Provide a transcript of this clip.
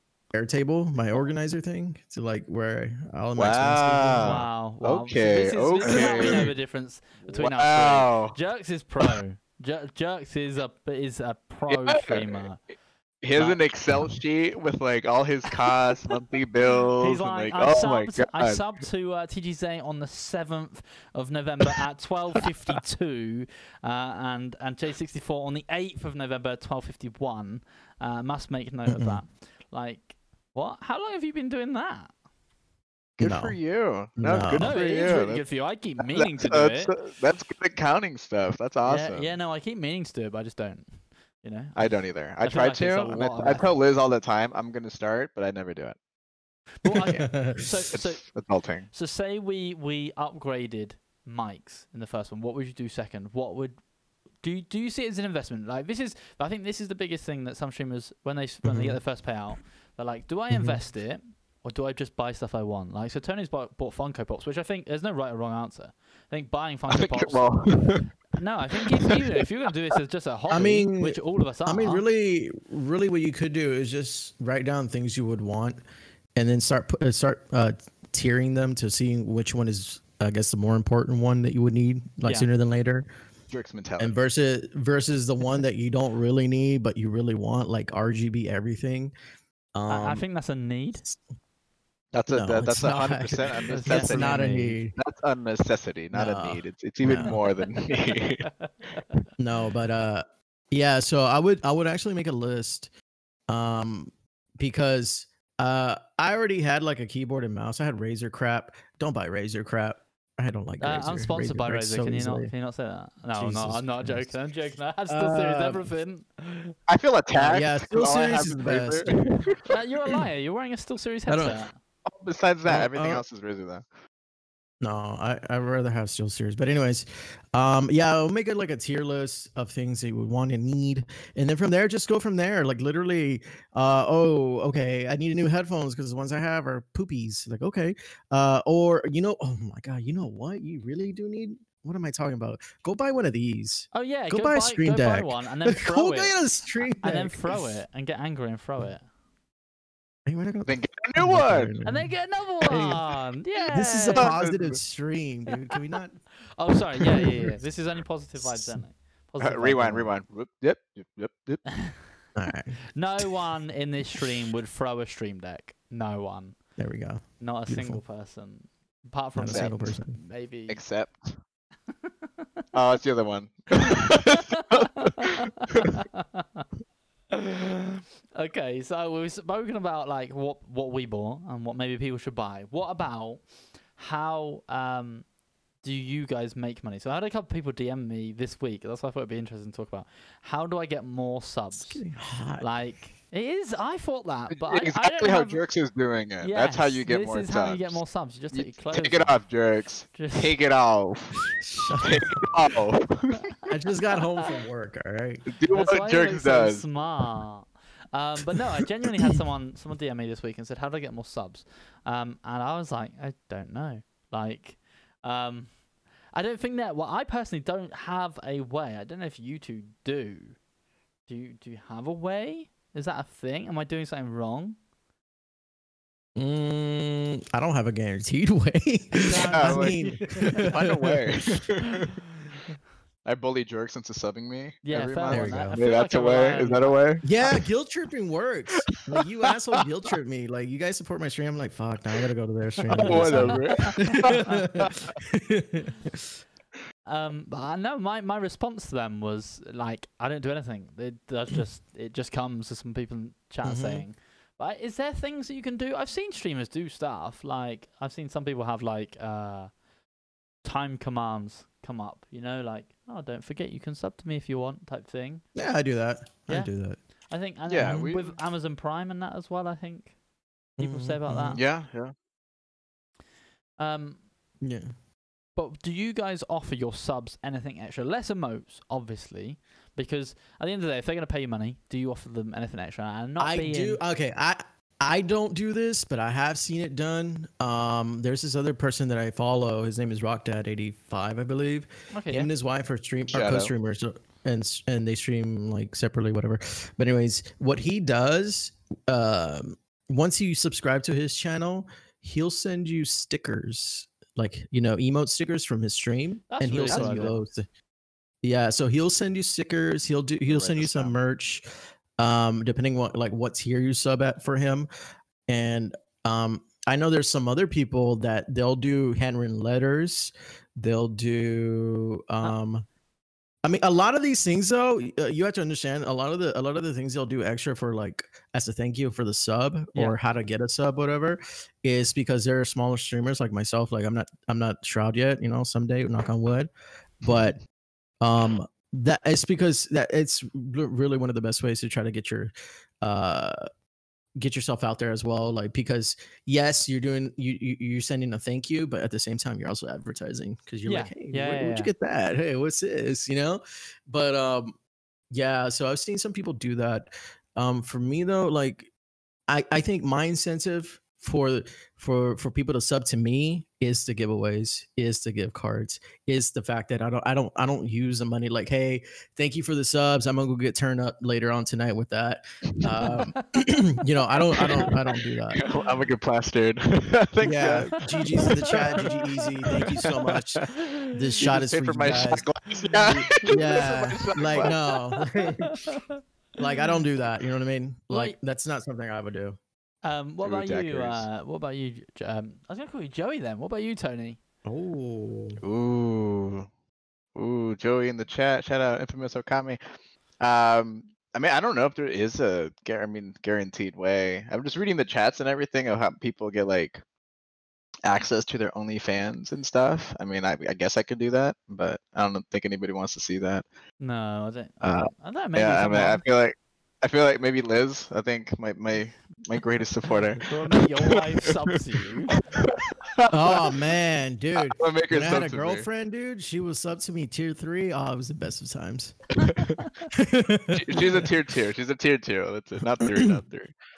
Airtable, my organizer thing, to like where all of my expenses. Wow. Wow. wow. Okay, So this is, this is how we know okay. the difference between us wow. three. Jerks is pro. Jer- Jerks is a is a pro Yeah. streamer. He has an Excel sheet with like all his costs, monthly bills, He's and like, like, I oh my subbed, god. I subbed to uh, TGZ on the seventh of November at twelve fifty two, uh, and and J64 on the eighth of November at twelve fifty one. Uh, must make note of that. Like, what? How long have you been doing that? Good No. for you. No, No. good no, for it you. is really That's- good for you. I keep meaning to do that's, it. that's good accounting stuff. That's awesome. Yeah, yeah, no, I keep meaning to do it, but I just don't. You know. I don't either. I, I feel tried like to. and I, lot I tell. Liz all the time, I'm gonna start, but I never do it. Well, I- so, It's so, adulting. so say we we upgraded mics in the first one. What would you do second? What would do? You, do you see it as an investment? Like this is, I think this is the biggest thing that some streamers when they s- when they get Mhm. their first payout, they're like, do I Mhm. invest it or do I just buy stuff I want? Like so, Tony's bought, bought Funko Pops, which I think there's no right or wrong answer. I think buying I Funko think, Pops. well, no, I think if you if you're gonna do this as just a hobby, mean- which all of us are. I mean, really, really, what you could do is just write down things you would want, and then start pu- uh, start uh, tiering them to see which one is, I guess, the more important one that you would need, like Yeah. sooner than later, jerks mentality. and versus versus the one that you don't really need but you really want, like RGB everything. Um, I, I think that's a need. That's a no, that, that's a hundred percent a That's that's not a need. need. That's a necessity, not No, a need. It's it's even no. more than need. No, but uh yeah, so I would I would actually make a list um because uh I already had like a keyboard and mouse. I had Razer crap. Don't buy Razer crap. I don't like Uh, I'm sponsored by breaks Razer. so can you not? Can you not say that? No, I'm not. Jesus I'm not Christ. joking. I'm joking. I had Steel Series Um, everything. I feel attacked. yeah, 'cause Steel Series is is the Razer. Uh, you're a liar. You're wearing a Steel Series headset. Besides that, Uh, everything uh, else is Razer though. No, I I'd rather have Steel Series. But anyways, um, yeah, I'll make it like a tier list of things that you would want and need, and then from there, just go from there. Like literally, uh, oh, okay, I need a new headphones because the ones I have are poopies. Like okay, uh, or you know, oh my god, you know what? You really do need. What am I talking about? Go buy one of these. Oh yeah, Go go, buy a buy, go buy Deck. one and then Go it, get a stream and then throw it and get angry and throw it, Hey, we're not Then get a new one. and then get another Hey, one. Yeah. This is a positive stream, dude. Can we not? Oh, sorry. Yeah, yeah, yeah. This is only positive vibes only. Uh, Positive vibes rewind, only. rewind. Yep, yep, yep, yep. All right, No one in this stream would throw a stream deck. No one. there we go. Not a Beautiful. single person. Apart from Not a me, single person. Maybe. Except. Oh, it's the other one. Okay, so we've spoken about like what what we bought and what maybe people should buy. What about how um do you guys make money? So I had a couple people DM me this week. That's why I thought it'd be interesting to talk about. How do I get more subs? getting hot. Like it is. I thought that, but I- I, exactly don't how have- Jerks is doing it. That's how you Yes, get this more is subs. how you get more subs. You just You- take your clothes. Take it off, Jerks. Just- Take it off. Shut Take it off. I just got home from work. All right. Do That's why what Jerks look so does. smart. Um, but no, I genuinely had someone someone DM me this week and said, "How do I get more subs?" Um, and I was like, "I don't know." Like, um, I don't think that. Well, I personally don't have a way. I don't know if you two do. Do you do you have a way? Is that a thing? Am I doing something wrong? Mm, I don't have a guaranteed way. Yeah, I like, mean, Find a way. I bully jerks into subbing me. Yeah, every month. There one. go. I Maybe that's like a I way. rely Is that a way? Yeah, guilt tripping works. Like you asshole guilt trip me. Like you guys support my stream. I'm like, fuck, now I gotta go to their stream. Whatever. Um, but I know my, my response to them was like, I don't do anything. It does just it just comes to some people in chat Mhm. saying. But is there things that you can do? I've seen streamers do stuff like I've seen some people have like uh time commands come up. You know, like oh, don't forget you can sub to me if you want type thing. yeah, I do that. Yeah. I do that. I think and Yeah, then we- with Amazon Prime and that as well. I think people say Mhm, about mhm. that. yeah, yeah. Um, Yeah. But do you guys offer your subs anything extra? Less emotes, obviously, because at the end of the day, if they're going to pay you money, do you offer them anything extra? And not I being, do. Okay, I I don't do this, but I have seen it done. Um, there's this other person that I follow. His name is RockDad85, I believe. Okay, Him yeah. and his wife are stream are Shout out. co-streamers, so- and and they stream like separately, whatever. But anyways, what he does, um, once you subscribe to his channel, he'll send you stickers, like you know, emote stickers from his stream, That's and he'll send you those. Yeah, so he'll send you stickers. He'll do. He'll send you some down. merch, um, depending what like what tier you sub at for him, and um, I know there's some other people that they'll do handwritten letters. They'll do um. I mean, a lot of these things, though, uh, you have to understand. A lot of the, a lot of the things they'll do extra for, like, as a thank you for the sub Yeah. or how to get a sub, whatever, is because they're smaller streamers like myself. Like, I'm not, I'm not shroud yet. You know, someday, knock on wood. But um, that it's because that it's really one of the best ways to try to get your, uh, get yourself out there as well. Like, because yes, you're doing, you, you you're sending a thank you, but at the same time, you're also advertising because you're Yeah. like, hey, Yeah, where, yeah, where'd yeah. you get that? Hey, what's this? You know, but um, yeah. So I've seen some people do that. Um, for me though, like, I I think my incentive for for for people to sub to me is the giveaways is the give cards is the fact that i don't i don't i don't use the money like hey thank you for the subs i'm gonna go get turned up later on tonight with that um you know i don't i don't i don't do that I'm gonna get plastered. Yeah guys. gg's in the chat gg easy thank you so much this You shot is for, for you my guys. shot glass. Yeah, yeah shot like glass. no like i don't do that you know what i mean like that's not something i would do Um, what about you? Uh, what about you? Um, I was gonna call you Joey then. What about you, Tony? oh Ooh, ooh, Joey in the chat. Shout out, infamous Okami. Um, I mean, I don't know if there is a, guar- mean, guaranteed way. I'm just reading the chats and everything of how people get like access to their OnlyFans and stuff. I mean, I, I guess I could do that, but I don't think anybody wants to see that. No, I don't. Uh, I don't know. Yeah, I mean, I feel like, I feel like maybe Liz. I think my my my greatest supporter. Go your wife sub to you. oh man dude I'm gonna make her When I had a to me. girlfriend, dude, she was up to me tier three. Oh, it was the best of times. She- She's a tier two. She's a tier two. That's it. Not three. Not three.